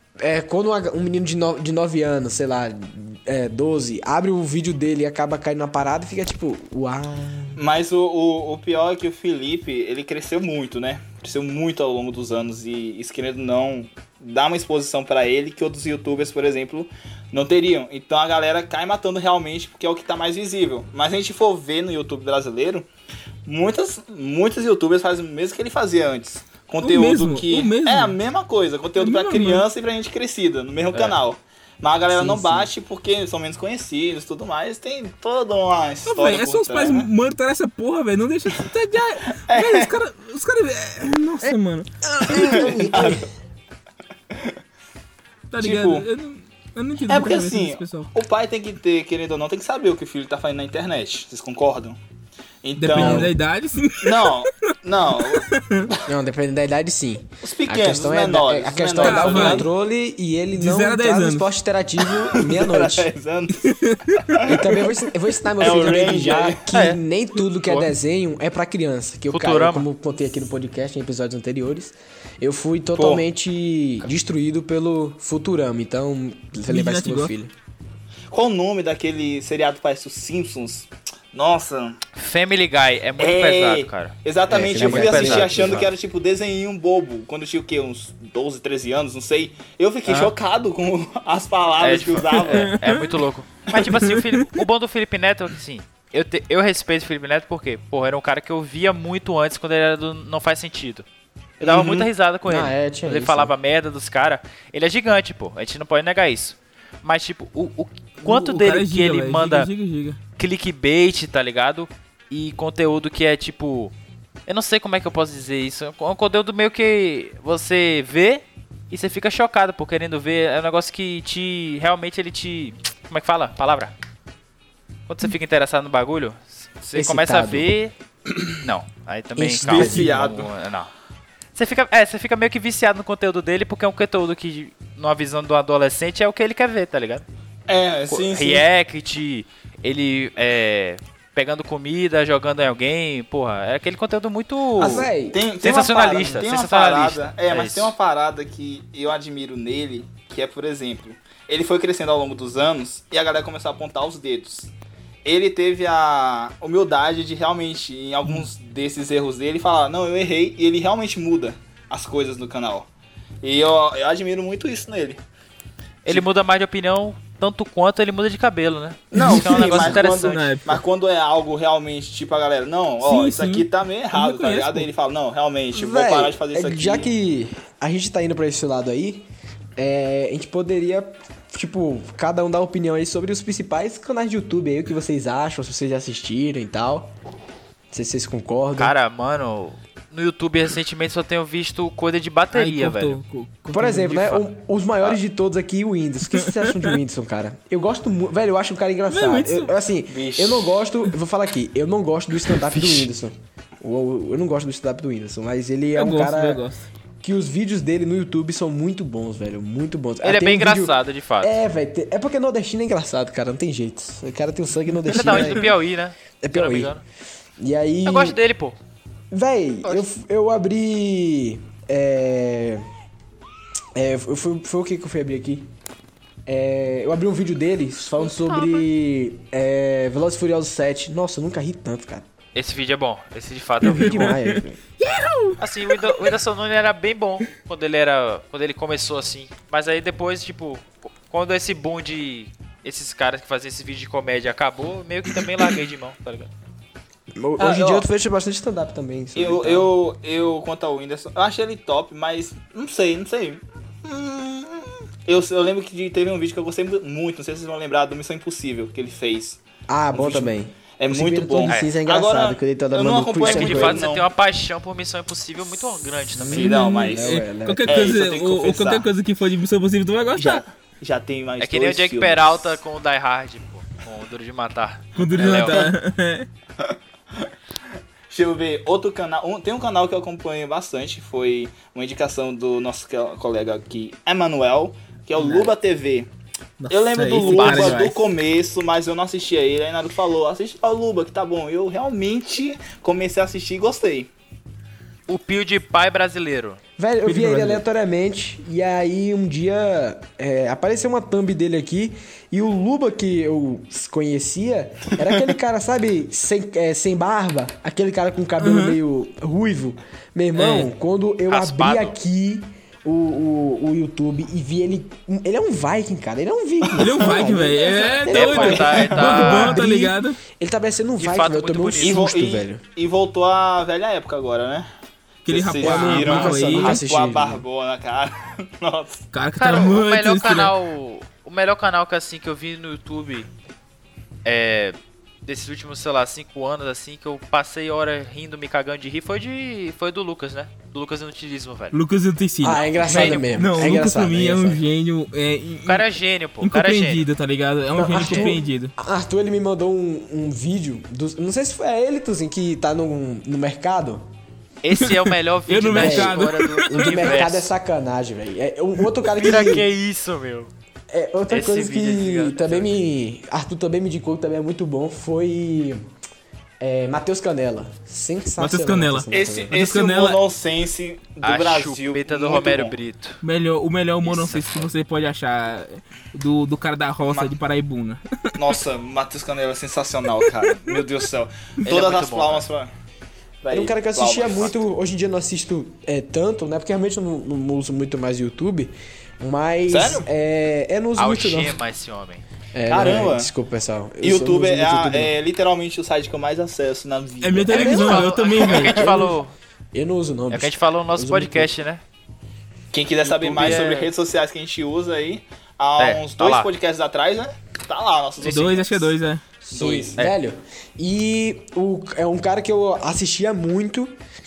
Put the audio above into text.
É, quando uma- um menino de 9 anos, sei lá, é, 12 abre o vídeo dele e acaba caindo na parada e fica tipo, uau. Mas o, o, o pior é que o Felipe, ele cresceu muito, né? Cresceu muito ao longo dos anos e, isso querendo ou não, dá uma exposição pra ele que outros youtubers, por exemplo, não teriam. Então a galera cai matando realmente porque é o que tá mais visível. Mas se a gente for ver no YouTube brasileiro, muitas, muitos youtubers fazem o mesmo que ele fazia antes. Conteúdo mesmo, que. o mesmo. É a mesma coisa, conteúdo É a pra mesma criança e pra gente crescida, no mesmo canal. Mas a galera Sim, não sim. bate porque são menos conhecidos e tudo mais. Tem toda uma Não, história. velho, é por só os trás, pais né? É, manterem essa porra, velho. Não deixa. Tá, já- Velho, os caras. Os caras. é, Nossa, mano. Tá Tipo, ligado? eu, não, eu não entendo É a porque cabeça assim, desse pessoal. o pai tem que ter, querendo ou não, tem que saber o que o filho tá fazendo na internet. Vocês concordam? Então. Dependendo da idade, sim. Não, não. Não, dependendo da idade, sim. Os A pequenos, os questão é, da- menores. é- a questão é dar menores, o tá ligado? controle e ele De não zero a dez entrar no anos. esporte interativo meia-noite. E também vou ensin- eu vou ensinar meu É filho o a range, já né? que É. nem tudo que é desenho é pra criança. Que eu, Futurama. caí, como contei aqui no podcast, em episódios anteriores, eu fui totalmente destruído pelo Futurama. Então, você lembra isso do meu Igual. filho. Qual o nome daquele seriado que parece os Simpsons? Nossa. Family Guy é muito é, pesado, cara. É, Exatamente, ele é eu fui muito assistir pesado, achando exato. que era tipo desenho bobo. Quando eu tinha o quê? Uns 12, 13 anos, não sei. Eu fiquei Ah. chocado com as palavras É, tipo, que usava. É, é muito louco. Mas, tipo assim, o, Fili- o bom do Felipe Neto, assim, eu, te- eu respeito o Felipe Neto porque, porra, era um cara que eu via muito antes quando ele era do Não Faz Sentido. Eu dava Uhum. muita risada com Ah, ele. é, tinha Quando ele isso, falava merda dos caras. Ele é gigante, pô. A gente não pode negar isso. Mas, tipo, o, o quanto O- o dele cara é que giga, ele velho, manda Giga, giga, giga. clickbait, tá ligado? E conteúdo que é tipo. Eu não sei como é que eu posso dizer isso. É um conteúdo meio que você vê e você fica chocado por querendo ver. É um negócio que te. Realmente ele te. Como é que fala? Palavra? Quando você fica interessado no bagulho, você Excitado. começa a ver. Não, aí também. Excitado. Calma, Viciado. Não, não. Você fica, é, você fica meio que viciado no conteúdo dele, porque é um conteúdo que, numa visão do adolescente, é o que ele quer ver, tá ligado? É, Co- sim, sim. react, ele é, pegando comida, jogando em alguém, porra, é aquele conteúdo muito. Ah, véi, Tem, tem Sensacionalista, uma parada, tem sensacionalista. Uma parada, é, É mas isso. tem uma parada que eu admiro nele, que é, por exemplo, ele foi crescendo ao longo dos anos e a galera começou a apontar os dedos. Ele teve a humildade de realmente, em alguns desses erros dele, falar, não, eu errei, e ele realmente muda as coisas no canal. E eu, eu admiro muito isso nele. ele muda mais de opinião tanto quanto ele muda de cabelo, né? Não, Isso é um sim, negócio mas interessante. Na época. Mas quando é algo realmente, tipo, a galera, não, ó, Sim, isso sim. aqui tá meio errado, tá reconheço, ligado? pô. Aí ele fala, não, realmente, vou Véi, parar de fazer isso é, aqui. Já que a gente tá indo pra esse lado aí, é, a gente poderia, tipo, cada um dar opinião aí sobre os principais canais de YouTube aí, o que vocês acham, se vocês já assistiram e tal. Não sei se vocês concordam. Cara, mano, no YouTube recentemente só tenho visto coisa de bateria, Aí cortou, velho. co- cortou Por exemplo, de né? fato. Ah. o- os maiores de todos aqui, o Windows. O que vocês acham de Whindersson, cara? Eu gosto muito. Velho, eu acho um cara Velho, engraçado. é Whindersson- Eu- assim, Vixe. eu não gosto. Eu vou falar aqui. Eu não gosto do stand-up do Whindersson. Eu, eu não gosto do stand-up do Whindersson, mas ele é Eu um gosto, cara eu gosto. que os vídeos dele no YouTube são muito bons, velho. Muito bons. Ah, Ele é tem bem um vídeo- engraçado, de fato. É, velho. te- É porque nordestino é engraçado, cara. Não tem jeito. O cara tem o sangue Ele é nordestino. da onde? Do né? Piauí, né? É Se eu não me Piauí. engano. E aí. Eu gosto dele, pô. Véi, eu, eu abri. É. É, eu fui, foi o que que eu fui abrir aqui? É, eu abri um vídeo dele falando sobre. É, Velozes e Furiosos 7. Nossa, eu nunca ri tanto, cara. Esse vídeo é bom. Esse de fato é Eu um ri vídeo bom. demais, velho. Assim, o Whindersson o Whindersson Nunes era bem bom quando ele era. Quando ele começou assim. Mas aí depois, tipo, quando esse boom de. Esses caras que faziam esse vídeo de comédia acabou, meio que também larguei de mão, tá ligado? Hoje Ah, em eu- dia eu vejo bastante stand-up também. Tá sabe, e Eu, tal. eu, eu, quanto ao Whindersson, eu achei ele top, mas não sei, não sei. Hum, Eu, eu lembro que teve um vídeo que eu gostei mu- muito, não sei se vocês vão lembrar, do Missão Impossível que ele fez. Ah, bom vídeo- também. É Esse muito vídeo todo bom. de cinza é engraçado, Agora, que ele tá eu dando não uma acompanho É que puxada de muito fato ele, você não. tem uma paixão por Missão Impossível muito grande também. Sim, não, mas É, ué, né? Qualquer É, isso eu coisa, tenho que ou, ou confessar. qualquer coisa que for de missão possível, tu vai Já, gostar. já tem mais É que nem o dois Jack filmes. Peralta com o Die Hard, pô. Com o Duro de Matar. Quando tá. ele É, Léo. levantar. Deixa eu ver, outro canal. um- tem um canal que eu acompanho bastante, foi uma indicação do nosso co- colega aqui, Emanuel, que é o Luba TV. Né. Nossa, Eu lembro do esse cara é Luba do demais. começo, mas eu não assistia ele. Aí Naruto falou, assiste ao Luba, que tá bom. Eu realmente comecei a assistir e gostei. O Pio de Pai brasileiro. Velho, eu Felipe via ele Brasil. aleatoriamente e aí um dia é, apareceu uma thumb dele aqui e o Luba que eu conhecia era aquele cara, sabe, sem, é, sem barba, aquele cara com Uhum. cabelo meio ruivo. Meu irmão, É, quando eu Raspado. abri aqui o, o, o YouTube e vi ele. Ele é um Viking, cara. Ele é um Viking. Ele é um Viking, velho. É um Ele é doido. pai, tá, tá. Banco é bom, tá Abri, ligado? Ele tá parecendo um De Viking, fato, velho. Eu muito bonito. tomei um E, vo- susto, e- velho. e voltou à velha época agora, né? Aquele Vocês rapaz viram? mal aí. Nunca assisti, Raspou a velho. barbona, cara. Nossa. Cara, que Cara, tá o muito melhor estranho. canal. O melhor canal que assim que eu vi no YouTube é. Desses últimos, sei lá, 5 anos assim, que eu passei hora rindo, me cagando de rir, foi de. Foi do Lucas, né? Do Lucas Inutilismo, velho. Lucas Utensílio. Ah, é engraçado Velho, mesmo. Não, é o Lucas engraçado, pra mim é um engraçado. gênio. É, in- O cara é gênio, pô. O cara é gênio. incompreendido, tá ligado? É um gênio Arthur- incompreendido. Arthur, ele me mandou um, um vídeo. dos- não sei se foi é ele, Tuzinho, que tá no, no mercado. Esse é o melhor Eu vídeo no da mercado. história do, O do do mercado é universo. sacanagem, velho. É, um outro cara que. Cara, que isso, meu? É, outra Esse coisa vídeo é que desgraçado. também me. Arthur também me indicou que também é muito bom foi. É, Matheus Canela. Sensacional. Matheus Canela. Matheus Esse, Mas é- esse Canela- humor nonsense do a Brasil. chupeta do muito Romero bom. Brito. Melhor, o melhor humor, não Isso sei é se você pode achar, do, do cara da roça de Paraibuna. Nossa, Matheus Canela é sensacional, cara. Meu Deus do céu. é Todas muito as bom, palmas pra. pra Era um ele. cara que eu assistia Palmas. muito, hoje em dia não assisto é, tanto, né? Porque realmente eu não, não uso muito mais YouTube. Mas. Sério? É, eu não uso muito, não. Algema esse homem. É, Caramba. é, desculpa, pessoal. Eu só não YouTube uso é, muito a- YouTube, não. é literalmente o site que eu mais acesso na vida. É minha televisão, Fala- eu também, É o que a velho. gente falou. Eu não uso, não. É o que bicho. a gente falou no nosso Uso muito podcast, né? Quem quiser saber YouTube mais é- sobre redes sociais que a gente usa aí, há É, uns tá dois lá. podcasts atrás, né? Tá lá, nossos Dois, acho que é dois, é. Sim, Dois. É. Velho. E o, é um cara que eu assistia muito